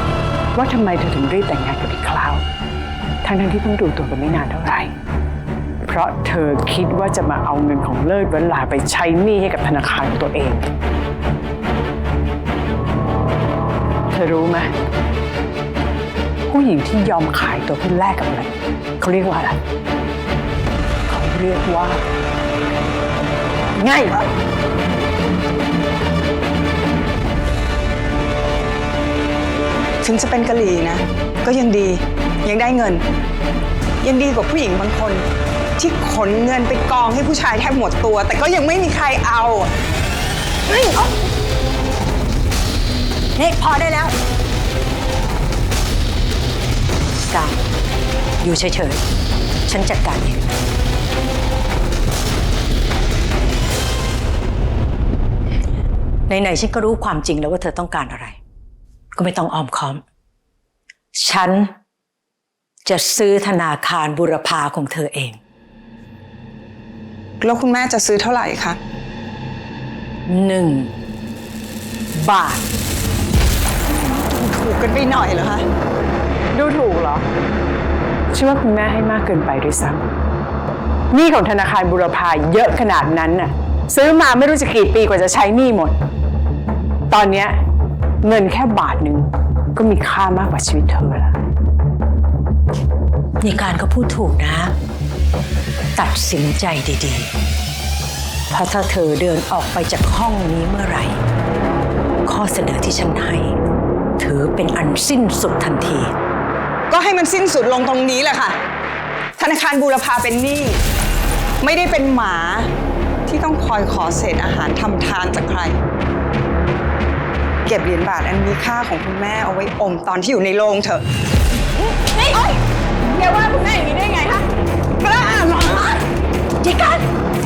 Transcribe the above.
ว่าทำไมเธอถึงรีบแต่งงานกับพี่คลาวทั้งทั้งที่เพิ่งดูตัวกันไม่นานเท่าไหร่ เพราะเธอคิดว่าจะมาเอาเงินของเลิศเวลาไปใช้หนี้ให้กับธนาคารของตัวเอง เธอรู้ไหมผู้หญิงที่ยอมขายตัวเพื่อแลกกับอะไรเขาเรียกว่าอะไรเขาเรียกว่า ไง ถึงจะเป็นกะหรี่นะ ก็ยังดียังได้เงิน ยังดีกว่าผู้หญิงบางคน ที่ขนเงินไปกองให้ผู้ชายแทบหมดตัว แต่ก็ยังไม่มีใครเอาเฮ้ยเอานี่พอได้แล้วกายอยู่เฉยๆ ฉันจัดการเองไหนๆฉันก็รู้ความจริงแล้วว่าเธอต้องการอะไร ก็ไม่ต้องอ้อมค้อม ฉันจะซื้อธนาคารบุรพาของเธอเอง แล้วคุณแม่จะซื้อเท่าไหร่คะหนึ่งบาท ถูกกันไปหน่อยเหรอคะ ดูถูกเหรอฉันว่าคุณแม่ให้มากเกินไปด้วยซ้ำหนี้ของธนาคารบุรพาเยอะขนาดนั้นน่ะ ซื้อมาไม่รู้จะกี่ปีกว่าจะใช้หนี้หมด ตอนเนี้ย เงินแค่บาทหนึ่งก็มีค่ามากกว่าชีวิตเธอแล้วนี่การก็พูดถูกนะ ตัดสินใจดีๆเพราะถ้าเธอเดินออกไปจากห้องนี้เมื่อไหร่ ข้อเสนอที่ฉันให้ถือเป็นอันสิ้นสุดทันที ก็ให้มันสิ้นสุดลงตรงนี้แหละค่ะ ธนาคารบูรพาเป็นหนี้ไม่ได้เป็นหมาที่ต้องคอยขอเศษอาหารทำทานจากใคร เก็บเหรียญบาทอันมีค่าของคุณแม่เอาไว้อมตอนที่อยู่ในโรงเถอะนี่แกว่าคุณแม่อย่างนี้ได้ไงคะกล้าเหรอจิกัน